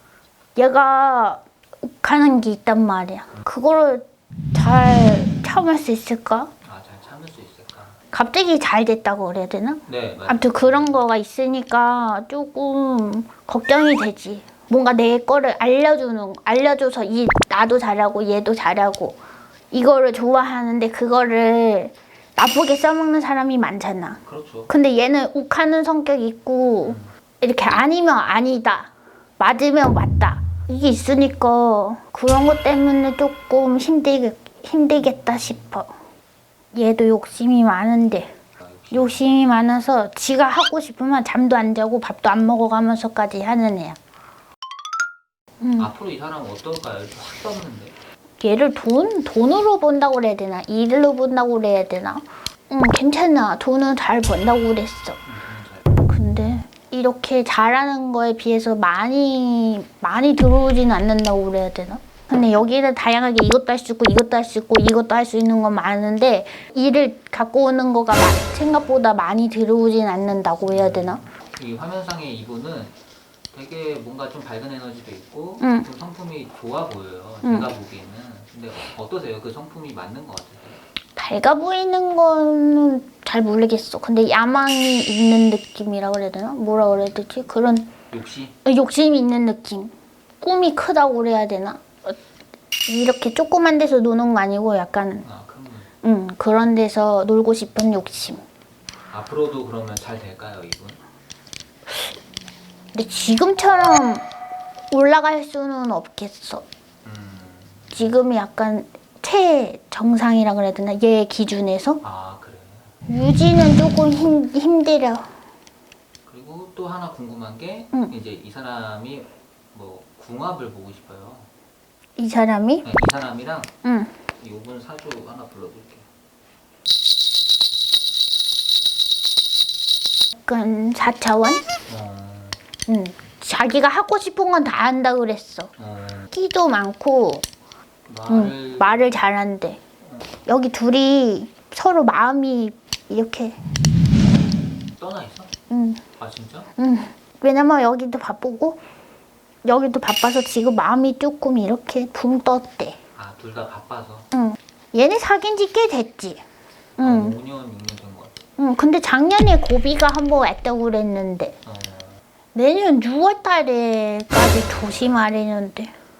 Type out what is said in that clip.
얘가 가는 게 있단 말이야. 그거를 잘 참을 수 있을까? 아 잘 참을 수 있을까? 갑자기 잘 됐다고 그래야 되나? 네 맞아요. 아무튼 그런 거가 있으니까 조금 걱정이 되지. 뭔가 내 거를 알려주는, 알려줘서 이 나도 잘하고 얘도 잘하고 이거를 좋아하는데 그거를 나쁘게 써먹는 사람이 많잖아. 그렇죠. 근데 얘는 욱하는 성격이 있고 이렇게 아니면 아니다, 맞으면 맞다 이게 있으니까 그런 것 때문에 조금 힘들겠, 힘들겠다 싶어. 얘도 욕심이 많은데. 욕심이 많아서 지가 하고 싶으면 잠도 안 자고 밥도 안 먹어가면서까지 하는 애야. 음. 앞으로 이 사람은 어떨까요? 확 떴는데. 얘를 돈 돈으로 본다고 그래야 되나 일로 본다고 그래야 되나? 응 괜찮아 돈은 잘 번다고 그랬어. 이렇게 잘하는 거에 비해서 많이 많이 들어오진 않는다고 그래야 되나? 근데 여기는 다양하게 이것도 할 수 있고 이것도 할 수 있고 이것도 할 수 있는 건 많은데 일을 갖고 오는 거가 마- 생각보다 많이 들어오진 않는다고 해야 되나? 이 화면상의 이분은 되게 뭔가 좀 밝은 에너지도 있고 응. 좀 성품이 좋아 보여요. 응. 제가 보기에는. 근데 어떠세요? 그 성품이 맞는 것 같으세요? 밝아 보이는 거는 잘 모르겠어. 근데 야망이 있는 느낌이라 그래야 되나? 뭐라 그래야 되지? 그런 욕심? 욕심이 있는 느낌. 꿈이 크다고 그래야 되나? 어, 이렇게 조그만 데서 노는 거 아니고 약간 아, 큰 분. 음, 그런 데서 놀고 싶은 욕심. 앞으로도 그러면 잘 될까요, 이분? 근데 지금처럼 올라갈 수는 없겠어. 음. 지금이 약간 최정상이라 그래야 되나? 얘 기준에서 아, 그래. 유지는 조금 힘, 힘들어. 그리고 또 하나 궁금한 게 응. 이제 이 사람이 뭐 궁합을 보고 싶어요. 이 사람이? 네, 이 사람이랑 응. 이분 사주 하나 불러볼게요. 약간 4차원? 어, 응. 자기가 하고 싶은 건 다 한다 그랬어. 어, 끼도 많고 응, 말을 잘한대. 여기 둘이 서로 마음이 이렇게 떠나 있어? 응, 아 진짜? 응. 왜냐면 여기도 바쁘고 여기도 바빠서 지금 마음이 조금 이렇게 붕 떴대. 아 둘 다 바빠서 응. 얘네 사귄 지 꽤 됐지. 응. 한 5년 6년 된 것 같아. 응. 근데 작년에 고비가 한 번 왔다고 그랬는데 어, 내년 6월 달에까지 조심하려는데